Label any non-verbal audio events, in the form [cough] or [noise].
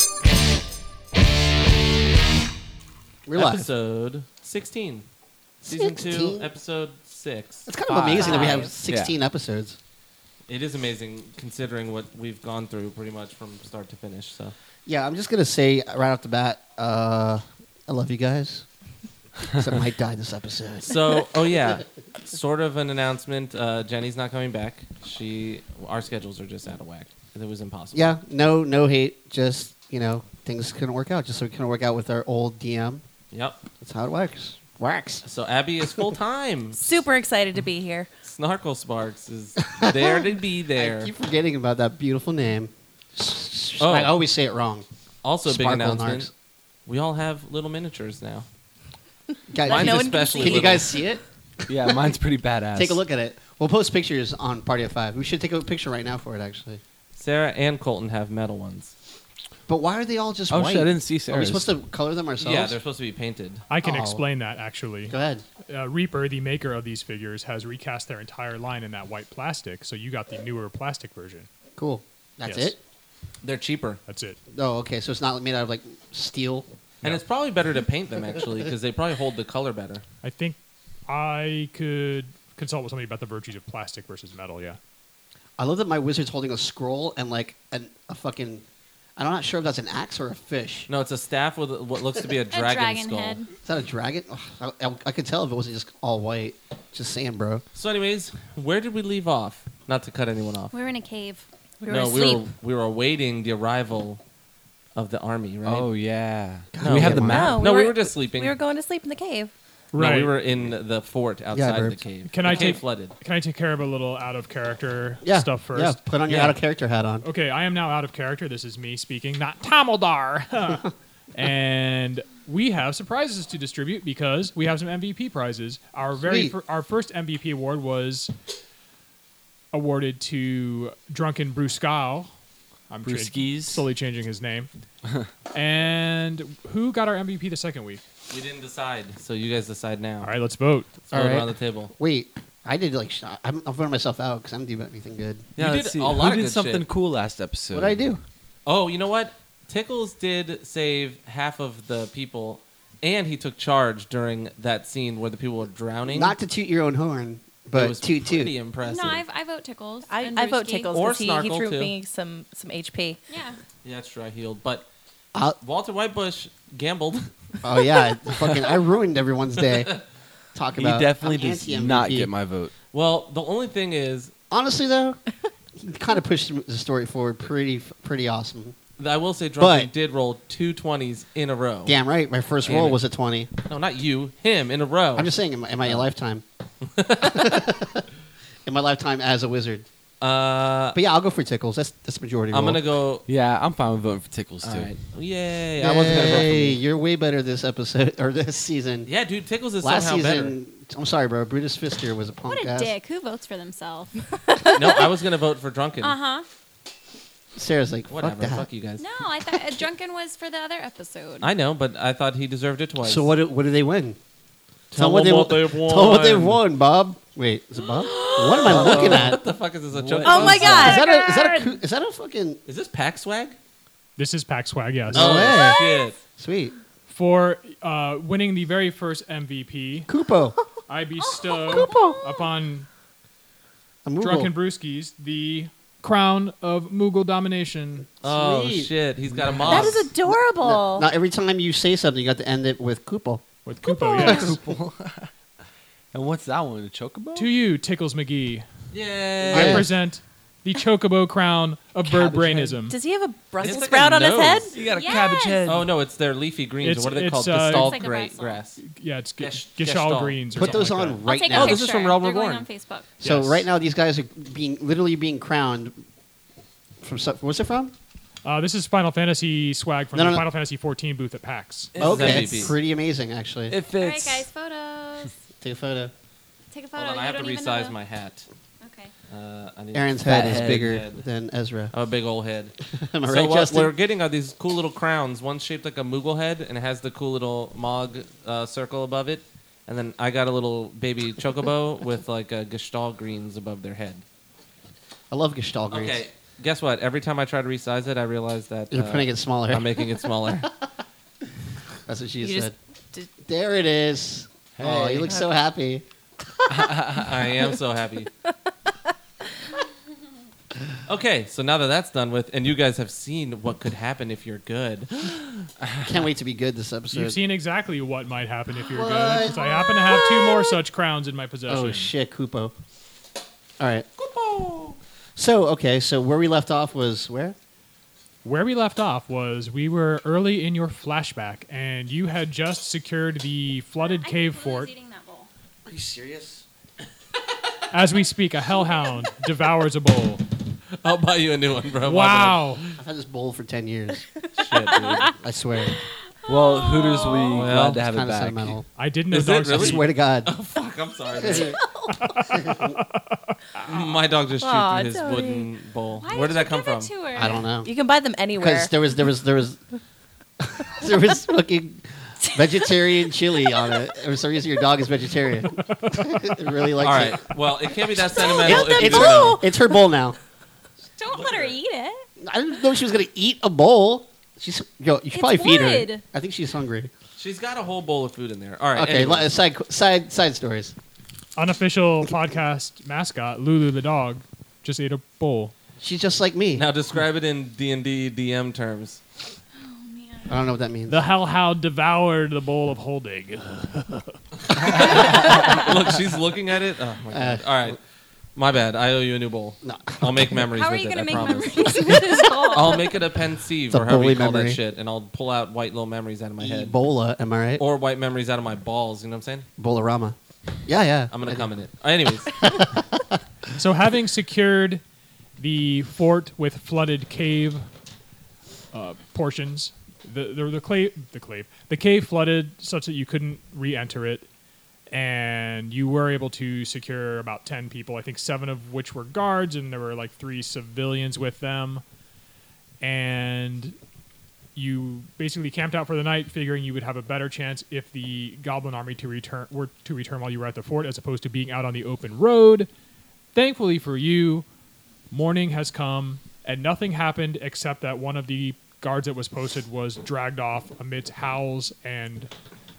episode 16. Season 2, 16? episode 6. It's kind of Five. amazing that we have Five. 16 episodes. It is amazing considering what we've gone through pretty much from start to finish. So Yeah, I'm just gonna say right off the bat, uh, I love you guys. [laughs] Except Mike died this episode. So, [laughs] oh yeah, sort of an announcement. Uh, Jenny's not coming back. She, our schedules are just out of whack. It was impossible. Yeah, no, no hate. Just you know, things couldn't work out. Just so we couldn't work out with our old DM. Yep. That's how it works. Works. So Abby is [laughs] full time. Super excited to be here. Snarkle Sparks is there to be there. I keep forgetting about that beautiful name. Oh. I always say it wrong. Also, big Sparkle announcement. Narcs. We all have little miniatures now. Guys, That Mine's no can, one can especially see. you little. guys see it? Yeah, Mine's pretty badass. Take a look at it. We'll post pictures on Party of Five. We should take a picture right now for it, actually. Sarah and Colton have metal ones. But why are they all just Oh white? shit! I didn't see Are Sarah. we supposed to color them ourselves? Yeah, they're supposed to be painted. I can Oh. explain that actually. Go ahead. Uh, Reaper, the maker of these figures, has recast their entire line in that white plastic, so you got the newer plastic version. Cool. That's Yes. it. They're cheaper. That's it. Oh, okay. So it's not made out of like steel. And it's probably better to paint them actually because they probably hold the color better. I think I could consult with somebody about the virtues of plastic versus metal. Yeah, I love that my wizard's holding a scroll and like an, a fucking. I'm not sure if that's an axe or a fish. No, it's a staff with what looks to be a dragon, skull. head. Is that a dragon? Ugh, I, I, I could tell if it wasn't just all white. Just saying, bro. So, anyways, where did we leave off? Not to cut anyone off. We were in a cave. We were no, we asleep. were we were awaiting the arrival of the army, right? Oh yeah. No, Do we have the yeah. map? no, we were just sleeping. We were going to sleep in the cave. No, we were in the fort outside the Burbs. cave. Can the I cave take- flooded? Can I take care of a little out of character Yeah. stuff first? Yeah. Put on your Yeah. out of character hat on. Okay, I am now out of character. This is me speaking, not Tomaldar. and we have surprises to distribute because we have some MVP prizes. Our very Sweet. fir- our first MVP award was awarded to drunken Bruscal. I'm tra- Brewskis. slowly changing his name. and who got our MVP the second week? We didn't decide, so you guys decide now. All right, let's vote. Let's vote All right. around the table. Wait. I did like. sh- I'm, I'm voting myself out because I didn't do anything good. Yeah, You let's did see. a lot Who of did good something shit. cool last episode? What would I do? Oh, you know what? Tickles did save half of the people, and he took charge during that scene where the people were drowning. Not to toot your own horn, it but was toot toot. pretty impressive. No, I've, I vote tickles. I, and I vote Brewski. Tickles Or because he, he Snarkle, threw too. me some, some HP. Yeah. Yeah, that's true. I healed, but I'll- Walter Whitebush gambled. [laughs] oh yeah, fucking! I ruined everyone's day. Talk He about. definitely I'm does anti-MVP. not get my vote. well, the only thing is, Honestly though, he kind of pushed the story forward. Pretty f- pretty awesome. that I will say, Drunken But- did roll two twenties in a row. Damn right. My first Damn roll it. was a twenty. No, not you, him in a row. I'm just saying, in my, in Oh. my [laughs] lifetime, in my lifetime as a wizard. Uh, But yeah, I'll go for tickles. That's that's majority. I'm rule. gonna go. Yeah, I'm fine with voting for Tickles too. All right. Yay! I wasn't gonna vote for Hey, you. you're way better this episode or this season. Yeah, dude, Tickles is Last somehow season, I'm sorry, bro. Brutus Fister was a Oh, punk What a ass. dick. Who votes for themselves? [laughs] better. no, I was gonna vote for Drunken. uh huh. Sarah's like, Whatever. fuck that. you guys. No, I thought uh, Drunken was for the other episode. I know, but I thought he deserved it twice. So what? Do, what do they win? Tell them them they what won- they've won. [laughs] Tell them what they've won, Bob. Wait, is it Bob? what am I looking [laughs] at? What the fuck is this? A joke? Oh my god! Is that a is that a coo- is that a fucking Is this pack swag? This is Pack Swag, yes. No Oh, way. shit! sweet For uh, winning the very first MVP, Kupo? I bestow upon I'm Drunken Brewskis, the crown of Mughal domination. Oh Sweet. shit! He's got a That mob. is adorable. Now every time you say something, you got to end it with Kupo. With Kupo, yes. And what's that one? A chocobo? to you, Tickles McGee, Yay! I Yeah. present the Chocobo crown of bird brainism. Does he have a Brussels It's like a sprout on his nose. head? You got a Yes! cabbage head. Oh no, it's their leafy greens. It's- or what are they it's, called? uh, Gestalt It's like a gra- pretzel. grass. Yeah, it's G- Gesh- Geshal Gestalt. Greens. Or Put those something like on that. I'll right take now. a Oh, this is picture. from Realm They're going Reborn. on Facebook. So Yes. right now, these guys are being literally being crowned from so- where's it from? Uh, this is Final Fantasy swag from No, the no, no. Final Fantasy 14 booth at PAX. This is okay, MVP. it's pretty amazing actually. It All fits. right, guys, photos. Take a photo. Take a photo. Hold on, You I have to don't even know resize the- my hat. Okay. Uh, I need Aaron's fat head is bigger head. than Ezra. I'm a big old head. [laughs] Am I so right, what Justin? we're getting are these cool little crowns. One's shaped like a Moogle head and it has the cool little Mog uh, circle above it. And then I got a little baby chocobo with like a Gestalt greens above their head. I love Gestalt greens. Okay, guess what? Every time I try to resize it, I realize that You're uh, putting it smaller. [laughs] I'm making it smaller. That's what she You just said. Did, There it is. Oh, Hey. you look so happy. [laughs] I am so happy. Okay, so now that that's done with, and you guys have seen what could happen if you're good. [laughs] Can't wait to be good this episode. You've seen exactly what might happen if you're good. What? Because I happen to have two more such crowns in my possession. oh shit, Kupo. All right. Kupo. So okay, so where we left off was where? Where we left off was we were early in your flashback, and you had just secured the flooded I cave completely was fort. eating that bowl. Are you serious? As we speak, a [laughs] hellhound devours a bowl. I'll buy you a new one, bro. Wow. I've had this bowl for ten years. Shit, [laughs] dude. I [laughs] swear. Well, Hooters, we glad to have Kind it of back. sentimental. I didn't know Is it dogs I really? eat. swear to God. Oh, fuck, I'm sorry. man. I [laughs] My dog just chewed Aw, through his Tony. wooden bowl. Why Where did did you that come give from? it to her? don't know. you can buy them anywhere. Because there was there was there was [laughs] there was fucking vegetarian chili on it. For some reason, your dog is vegetarian. [laughs] it really likes All right. it. Well, it can't be that It's sentimental. the if you It's don't her, know. it's her bowl now. Don't let her eat it. I didn't know she was gonna eat a bowl. She's yo. You should It's probably feed her. wood. I think she's hungry. She's got a whole bowl of food in there. All right. Okay, anyway. li- side side side stories. Unofficial podcast mascot, Lulu the dog, just ate a bowl. She's just like me. now describe it in D and D DM terms. Oh man. I don't know what that means. The hellhound devoured the bowl of holding. Look, she's looking at it. Oh my god. All right. My bad. I owe you a new bowl. Uh, No. I'll make memories How are with you it. gonna I make promise. [laughs] memories with this bowl? I'll make it a pensieve a or however bully you call memory. that shit, and I'll pull out white little memories out of my head, Ebola, am I right? or white memories out of my balls. You know what I'm saying? Bolarama. Yeah, yeah. I'm gonna come in it. [laughs] Anyways, So, having secured the fort with flooded cave uh, portions, the the the, cla- the cave the cave flooded such that you couldn't re-enter it, and you were able to secure about ten people. I think seven of which were guards, and there were like three civilians with them, and. You basically camped out for the night, figuring you would have a better chance if the goblin army to return were to return while you were at the fort, as opposed to being out on the open road. Thankfully for you, morning has come and nothing happened except that one of the guards that was posted was dragged off amidst howls and